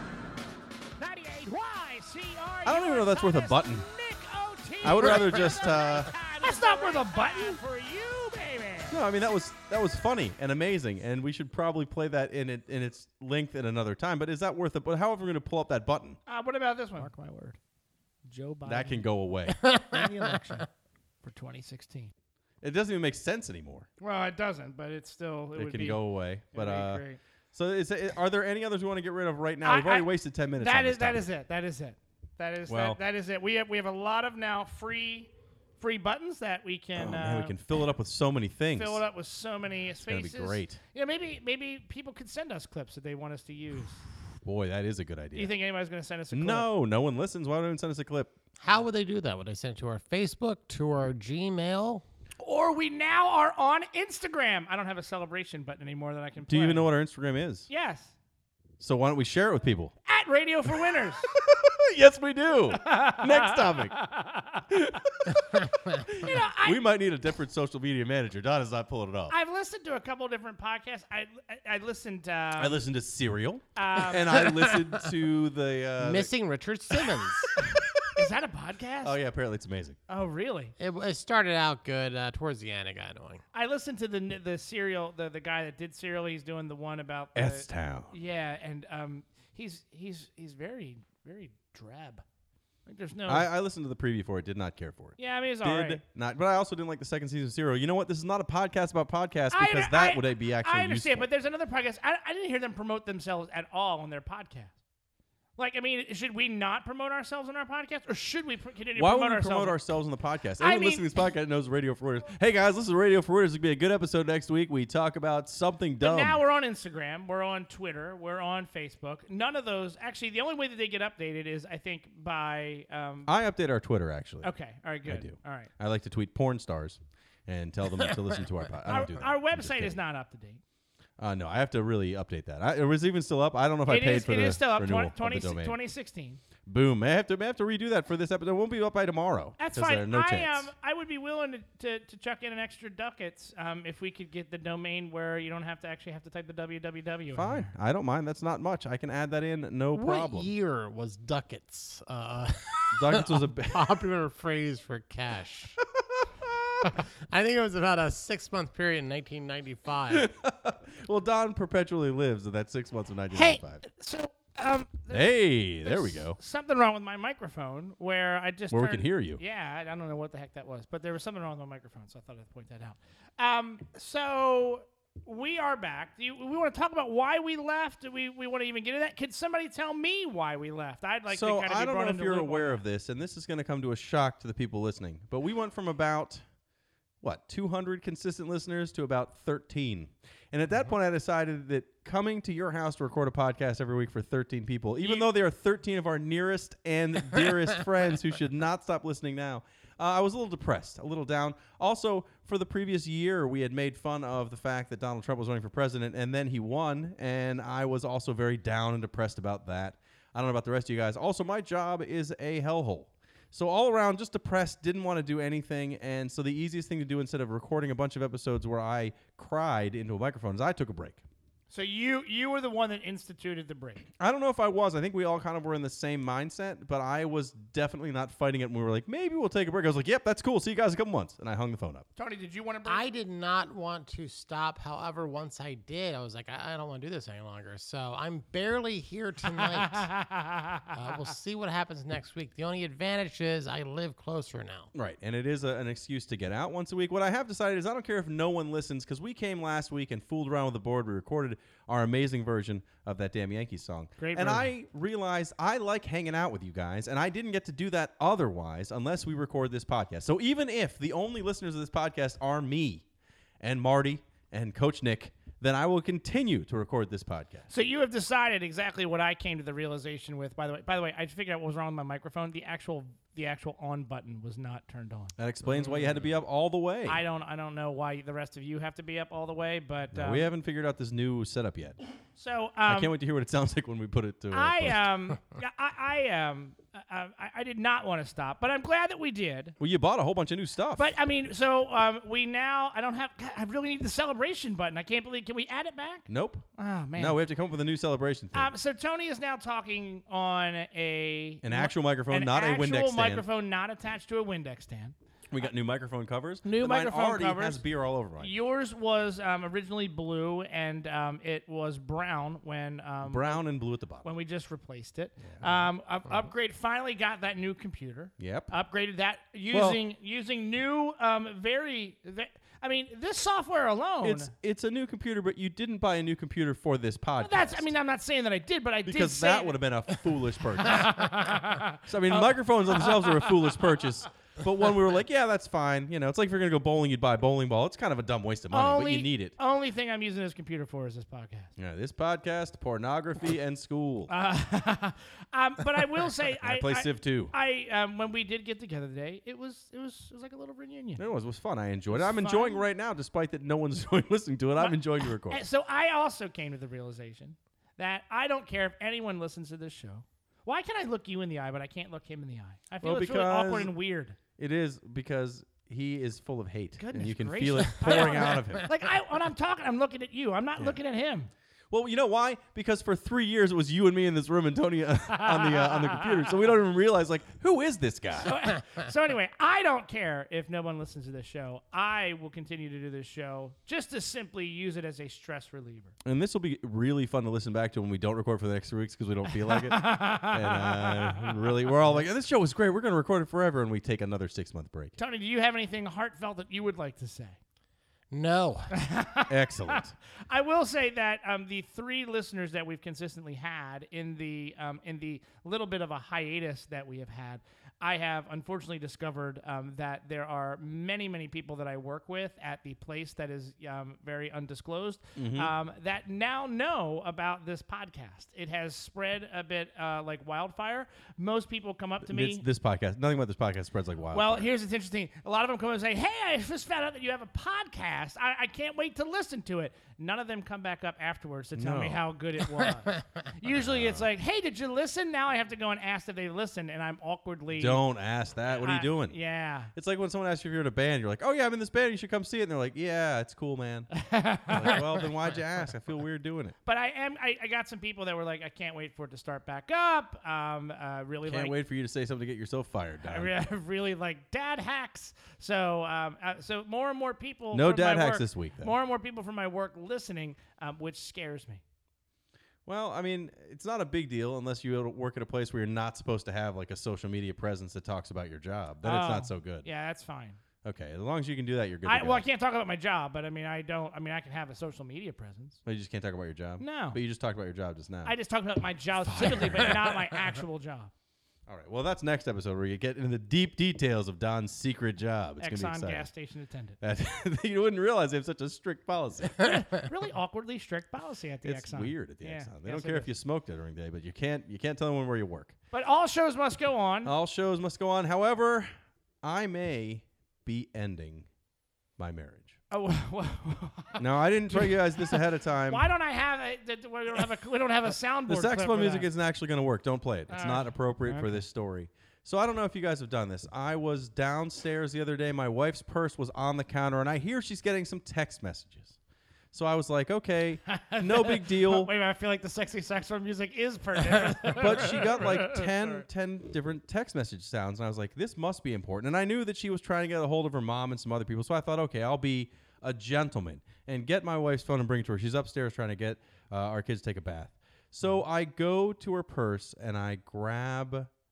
98 YCR. I don't even know if that's worth a button. Nick O'Teague. I would rather just. Uh, That's not worth a button. For you, baby. No, I mean that was that was funny and amazing, and we should probably play that in it, in its length at another time. But is that worth it? But how are we going to pull up that button? Uh, what about this one? Mark my word. Joe Biden That can go away. won the election for 2016. it doesn't even make sense anymore. Well, it doesn't, but it's still it, It, would can be, go away. But be uh, great. so is it, are there any others we want to get rid of right now? I- We've already I- wasted ten minutes. That on this is that topic. is it. That is it. That is Well- that, that is it. We have we have a lot of now free free buttons that we can, Oh, man, uh, we can fill it up with so many things. fill it up with so many gonna be spaces. great. Yeah, maybe maybe people could send us clips that they want us to use. Boy, that is a good Do idea. you think anybody's going to send us a clip? no, no one listens. Why don't you send us a clip? How would they do that? Would they send it to our Facebook, to our Gmail? Or we now are on Instagram. I don't have a celebration button anymore that I can. Do you play. even know what our Instagram is? Yes. So why don't we share it with people? At Radio for Winners. yes, we do. Next topic. you know, I, We might need a different social media manager. Donna's not pulling it off. I've listened to a couple different podcasts. I I, I listened. Uh, um, I listened to Serial, and I listened to the uh, Missing Richard Simmons. is that a podcast? Oh yeah, apparently it's amazing. Oh really? it, it started out good. Uh, towards the end, it got annoying. I listened to the n- the serial the the guy that did serial. He's doing the one about the, S Town. yeah, and um, he's he's he's very very drab. Like there's no I, I listened to the preview for it. Did not care for it. yeah. I mean, it's Did all right. not, but I also didn't like the second season of Serial. You know what? This is not a podcast about podcasts I because under- that I- would be actually I understand, useful. but there's another podcast. I, I didn't hear them promote themselves at all on their podcast. Like, I mean, should we not promote ourselves on our podcast, or should we pr- continue to Why would promote we ourselves? promote ourselves on the podcast? I Anyone listening to this podcast knows Radio for Reuters. Hey guys, this is Radio for Reuters. It's gonna be a good episode next week. We talk about something But dumb. now we're on Instagram, we're on Twitter, we're on Facebook. None of those. Actually, the only way that they get updated is, I think, by. Um, I update our Twitter actually. okay, all right, good. do. All right. I like to tweet porn stars and tell them to listen to our podcast. I Our, don't do that. our I'm just website is kidding. not up to date. Uh, no, I have to really update that. I, it was even still up. I don't know if I It paid is. for It the is still up. renewal 20, of the domain. 2016. Boom. I have to. I have to redo that for this episode. It won't be up by tomorrow. That's 'cause there are fine. No I chance. um, I would be willing to, to, to chuck in an extra ducats um, if we could get the domain where you don't have to actually have to type the www. in. Fine. I don't mind. That's not much. I can add that in. No What problem. year was ducats uh, Ducats was a b- popular phrase for cash? I think it was about a six month period in 1995. well. Don perpetually lives in that six months of Hey, 1995. so um, there's Hey, there we go. something wrong with my microphone where I just Oh. Where we turned- can hear you. Yeah, I I don't know what the heck that was, but there was something wrong with my microphone, so I thought I'd point that out. Um, so we are back. Do you, we want to talk about why we left. Do we we want to even get into that? Could somebody tell me why we left? I'd like to so kind of I be don't brought know if into you're the loop on aware that. of this, and this is going to come to a shock to the people listening. But we went from about what 200 consistent listeners to about 13, and at that point, I decided that coming to your house to record a podcast every week for 13 people, even You- though they are 13 of our nearest and dearest friends who should not stop listening now. Uh, I was a little depressed, a little down. Also, for the previous year, we had made fun of the fact that Donald Trump was running for president, and then he won, and I was also very down and depressed about that. I don't know about the rest of you guys. Also, my job is a hellhole. So all around, just depressed, didn't want to do anything, and so the easiest thing to do instead of recording a bunch of episodes where I cried into a microphone is I took a break. So you you were the one that instituted the break. I don't know if I was. I think we all kind of were in the same mindset, but I was definitely not fighting it. And we were like, maybe we'll take a break. I was like, yep, that's cool. See you guys in a couple months, and I hung the phone up. Tony, did you want to break? I did not want to stop. However, once I did, I was like, I, I don't want to do this any longer. So I'm barely here tonight. uh, we'll see what happens next week. The only advantage is I live closer now. Right, and it is a, an excuse to get out once a week. What I have decided is I don't care if no one listens because we came last week and fooled around with the board. We recorded our amazing version of that damn Yankees song. Great and version. I realized I like hanging out with you guys, and I didn't get to do that otherwise unless we record this podcast. So even if the only listeners of this podcast are me and Marty and Coach Nick, then I will continue to record this podcast. so you have decided exactly what I came to the realization with. By the way, by the way, I just figured out what was wrong with my microphone. The actual the actual on button was not turned on. That explains why you had to be up all the way. I don't I don't know why the rest of you have to be up all the way, but um, we haven't figured out this new setup yet. so um, I can't wait to hear what it sounds like when we put it to. uh, I post. um yeah, I, I um uh, I, I did not want to stop, but I'm glad that we did. Well, you bought a whole bunch of new stuff. But I mean, so um, we now I don't have God, I really need the celebration button. I can't believe can we add it back? nope. Oh man. No, we have to come up with a new celebration thing. Um, so Tony is now talking on a An actual microphone, an not a actual Windex stand. microphone, not attached to a Windex stand. we got new microphone covers. New and mine microphone already covers. has beer all over mine. Yours was um, originally blue, and um, it was brown when um, Brown and blue at the bottom. when we just replaced it. Um, up- Uh-huh. Upgrade finally got that new computer. Yep. Upgraded that Well- using using new um, very. ve- I mean, this software alone. it's it's a new computer, but you didn't buy a new computer for this podcast. that's. I mean, I'm not saying that I did, but I did because say Oh. that would have been a foolish purchase. so I mean, microphones themselves are a foolish purchase. But when we were like, yeah, that's fine. You know, it's like if you're gonna go bowling, you'd buy a bowling ball. It's kind of a dumb waste of money, only but you need it. Only thing I'm using this computer for is this podcast. Yeah, this podcast, pornography, and school. Uh, um, but I will say, I, I play I- Civ 2. I um, when we did get together today, it was it was it was like a little reunion. It was, it was fun. I enjoyed it. I'm enjoying fun. right now, despite that no one's listening to it. I'm enjoying the recording. And so I also came to the realization that I don't care if anyone listens to this show. Why can I look you in the eye, but I can't look him in the eye? I feel Well, it's really awkward because- and weird. It is because he is full of hate, and Goodness you can gracious. feel it I don't pouring out of know. him. Like I, when I'm talking, I'm looking at you. I'm not looking at him. Well, you know why? Because for three years it was you and me in this room, and Tony uh, on the uh, on the computer. So we don't even realize like who is this guy. so anyway, I don't care if no one listens to this show. I will continue to do this show just to simply use it as a stress reliever. And this will be really fun to listen back to when we don't record for the next three weeks because we don't feel like it. and uh, really, we're all like, this show was great. We're going to record it forever, and we take another six month break. Tony, do you have anything heartfelt that you would like to say? No. Excellent. I will say that um, the three listeners that we've consistently had in the um, in the little bit of a hiatus that we have had, I have unfortunately discovered um, that there are many many people that I work with at the place that is um, very undisclosed um, that now know about this podcast. It has spread a bit uh, like wildfire. Most people come up to me. It's this podcast. Nothing about this podcast spreads like wildfire. Well, here's what's interesting. A lot of them come and say, "Hey, I just found out that you have a podcast. I, I can't wait to listen to it." None of them come back up afterwards to tell me No. how good it was. Usually, it's like, "Hey, did you listen?" Now I have to go and ask if they listened, and I'm awkwardly. Don't ask that. What are you I- doing? yeah. It's like when someone asks you if you're in a band, you're like, "Oh yeah, I'm in this band. You should come see it." And they're like, "Yeah, it's cool, man." You're like, well, then why'd you ask? I feel weird doing it. But I am. I, I got some people that were like, "I can't wait for it to start back up." Um, uh, really Can't like. wait for you to say something to get yourself fired. I Don. re- really like dad hacks. So, um, uh, so more and more people. No from my dad hacks work- this week, though. More and more people from my work listening, um, which scares me. Well, I mean, it's not a big deal unless you work at a place where you're not supposed to have like a social media presence that talks about your job. Then it's Oh, not so good. Yeah, that's fine. Okay, as long as you can do that, you're good. I, to well, I go. can't talk about my job, but I mean, I don't. I mean, I can have a social media presence. Well, Oh, you just can't talk about your job. No. But you just talked about your job just now. I just talk about my job specifically, but not my actual job. All right. Well, that's next episode where you get into the deep details of Don's secret job. It's gonna be Exxon exciting. gas station attendant. That- you wouldn't realize they have such a strict policy. really awkwardly strict policy at the it's Exxon. weird at the Yeah, Exxon. yes, They don't it care if is. you smoked during the day, but you can't you can't tell anyone where you work. But all shows must go on. All shows must go on. However, I may be ending my marriage. Oh, well, Now, I didn't tell you guys this ahead of time. why don't I have a? th- th- We don't have a. We don't have a soundboard. the clip saxophone for music that. isn't actually going to work. Don't play it. It's Uh, not appropriate for this story. So I don't know if you guys have done this. I was downstairs the other day. My wife's purse was on the counter, and I hear she's getting some text messages. So I was like, okay, no big Oh, deal. wait, a minute, I feel like the sexy saxophone music is pertinent. but she got like 10, 10 different text message sounds and i was like this must be important and i knew that she was trying to get a hold of her mom and some other people so i thought okay i'll be a gentleman and get my wife's phone and bring it to her she's upstairs trying to get uh, our kids to take a bath so i go to her purse and i grab